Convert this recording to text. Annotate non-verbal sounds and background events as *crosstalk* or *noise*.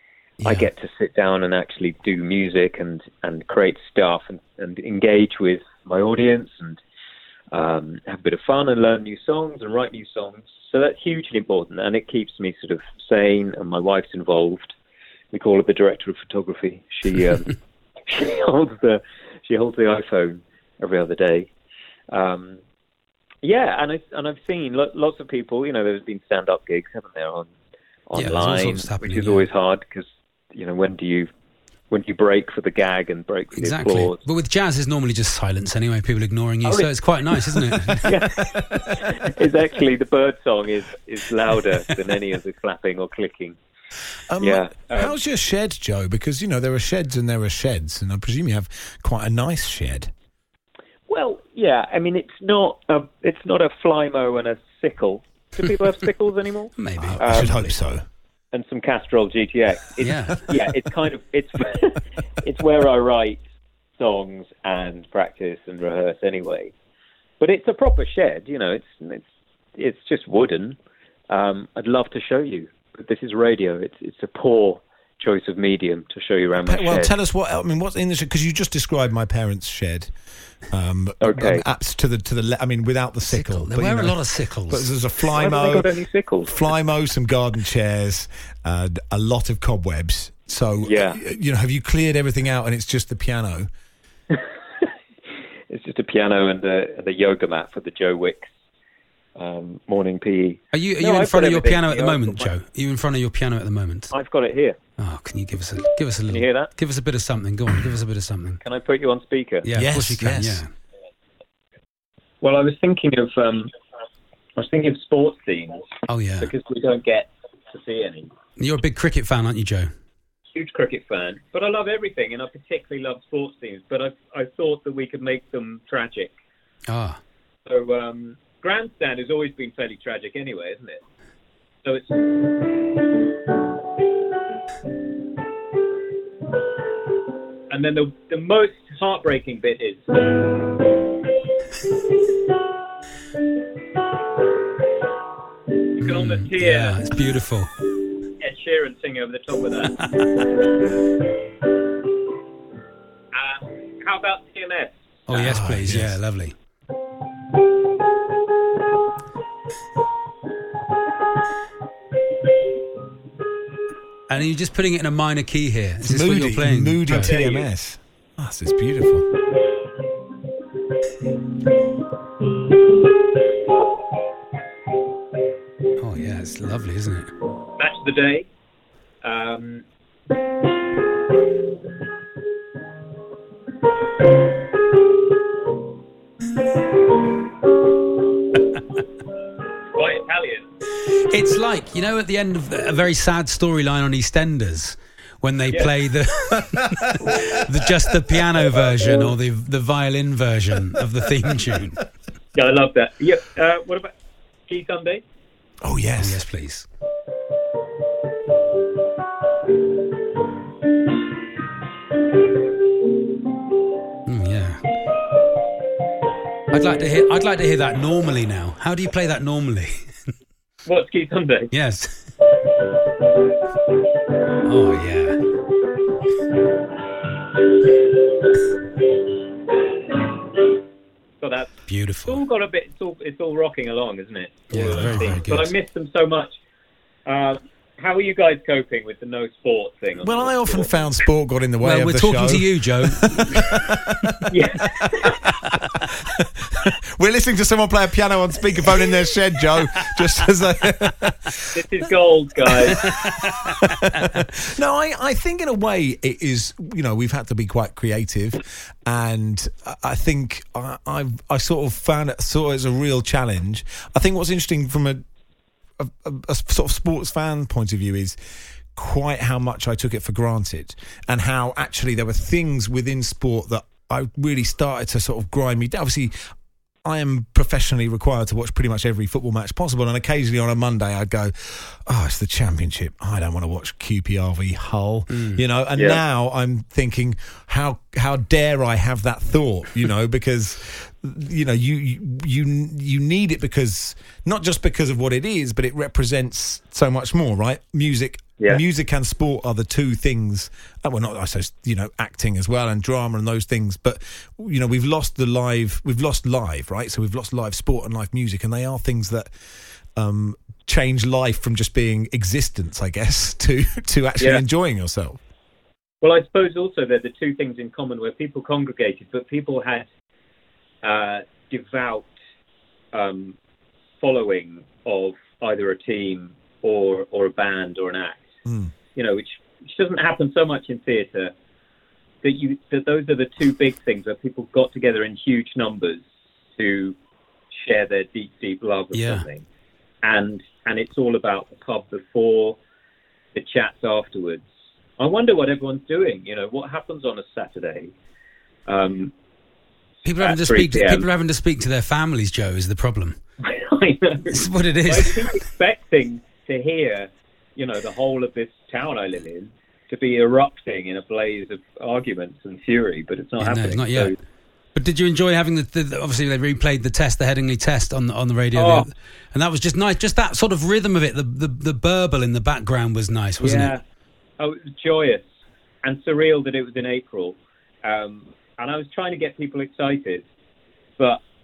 I Yeah. get to sit down and actually do music and, and create stuff and, and engage with my audience and um, have a bit of fun and learn new songs and write new songs. So that's hugely important, and it keeps me sort of sane. And my wife's involved. We call her the director of photography. *laughs* She um, she holds the she holds the iPhone every other day. Um, yeah, and I and I've seen lo- lots of people. You know, there's been stand up gigs, haven't there, on Yeah, there's all online, sorts happening, which is yeah. always hard because you know when do you when do you break for the gag and break for Exactly. the applause? But with jazz, it's normally just silence anyway, people ignoring you. Oh, so yeah. it's quite nice, isn't it? It's actually the bird song is is louder than any of the clapping or clicking. Um, yeah. Um, How's your shed, Joe? Because, you know, there are sheds and there are sheds, and I presume you have quite a nice shed. well, yeah. I mean, it's not a it's not a flymo and a sickle. Do people have sickles *laughs* anymore? Maybe. I should hope so. Um, and some Castrol GTX. It's, Yeah. *laughs* yeah, it's kind of it's *laughs* it's where I write songs and practice and rehearse anyway. But it's a proper shed, you know. It's it's it's just wooden. Um, I'd love to show you, but this is radio. It's it's a poor choice of medium to show you around my Pa- well, shed. tell us what I mean. What's in the shed? Because you just described my parents' shed. Um, Okay. um, Apps to the to the. le- I mean, without the sickle. There but, you were a know, lot of sickles. But there's a Why fly haven't they mo, got any sickles? fly mo, some garden chairs, uh, a lot of cobwebs. So Yeah. y- you know, have you cleared everything out and it's just the piano? It's just a piano and a, and a yoga mat for the Joe Wicks um, morning PE. Are you, are you No, in I've front got of your everything. piano at the Yeah, I've moment, got my- Joe? Are you in front of your piano at the moment? I've got it here. Oh, can you give us a give us a little? you hear that? Give us a bit of something. Go on, give us a bit of something. Can I put you on speaker? Yeah, of course Yes, you can. yes. Yeah. Well, I was thinking of um, I was thinking of sports scenes Oh yeah. because we don't get to see any. You're a big cricket fan, aren't you, Joe? Huge cricket fan, but I love everything, and I particularly love sports scenes. But I I thought that we could make them tragic. Ah, So um, grandstand has always been fairly tragic, anyway, isn't it? So it's and then the the most heartbreaking bit is. You can almost hear Mm, yeah, it's beautiful. Ed Sheeran singing over the top of *laughs* that. uh, how about TMS? Oh yes, Ah, please. yes. Yeah, lovely. And you're just putting it in a minor key here. Is this moody, what you're playing? moody Joe? TMS. Oh, this is beautiful. Oh yeah, it's lovely, isn't it? Match of the day. Um, quite Italian. It's like you know at the end of a very sad storyline on EastEnders when they play the, *laughs* the just the piano version or the the violin version of the theme tune. Oh, Yeah, I love that. Yeah. Uh, what about G Sunday? Oh yes. yes, please. Mm, yeah. I'd like to hear. I'd like to hear that normally now. How do you play that normally? What's Ski Sunday? Yes. Oh yeah. So that's it's all Beautiful. got a bit. It's all it's all rocking along, isn't it? Yeah, All of those very, very things. good. But I miss them so much. Uh, how are you guys coping with the no sport thing? Well, I often found sport got in the way Well, of we're the talking show. to you, Joe. yeah. *laughs* We're listening to someone play a piano on speakerphone in their shed, Joe. Just as a *laughs* this is *laughs* gold, guys. *laughs* *laughs* No, I, I think in a way it is. You know, we've had to be quite creative, and I- I think I I've, I sort of found it saw it as a real challenge. I think what's interesting from a, a, a, a sort of sports fan point of view is quite how much I took it for granted, and how actually there were things within sport that I really started to sort of grind me down. Obviously, I am professionally required to watch pretty much every football match possible, and occasionally on a Monday I'd go, "Oh, it's the Championship. I don't want to watch QPR v Hull," you know. And Yeah. now I'm thinking, how how dare I have that thought, you know? because you know you you you you need it because not just because of what it is, but it represents so much more, right? Music Yeah. Music and sport are the two things. uh, Well, not I suppose you know acting as well and drama and those things. But you know we've lost the live. We've lost live, right? So we've lost live sport and live music, and they are things that um, change life from just being existence, I guess, *laughs* to to actually Yeah. enjoying yourself. Well, I suppose also they're the two things in common where people congregated, but people had uh, devout um, following of either a team or or a band or an act. You know, which which doesn't happen so much in theatre. That you that those are the two big things where people got together in huge numbers to share their deep deep love of Yeah. something, and and it's all about the pub before, the chats afterwards. I wonder what everyone's doing. You know, what happens on a Saturday? Um, *laughs* People are having at to speak. 3 To, p.m. people are having to speak to their families. Joe is the problem. I know. It's what it is. I keep expecting to hear, you know, the whole of this town I live in to be erupting in a blaze of arguments and fury, but it's not Yeah, no, happening. not yet. So- But did you enjoy having the, the- the obviously they replayed the test, the Headingley test on the, on the radio, Oh. the- and that was just nice. Just that sort of rhythm of it, the the, the burble in the background was nice, wasn't yeah. it? Oh, it was joyous and surreal that it was in April. Um, and I was trying to get people excited, but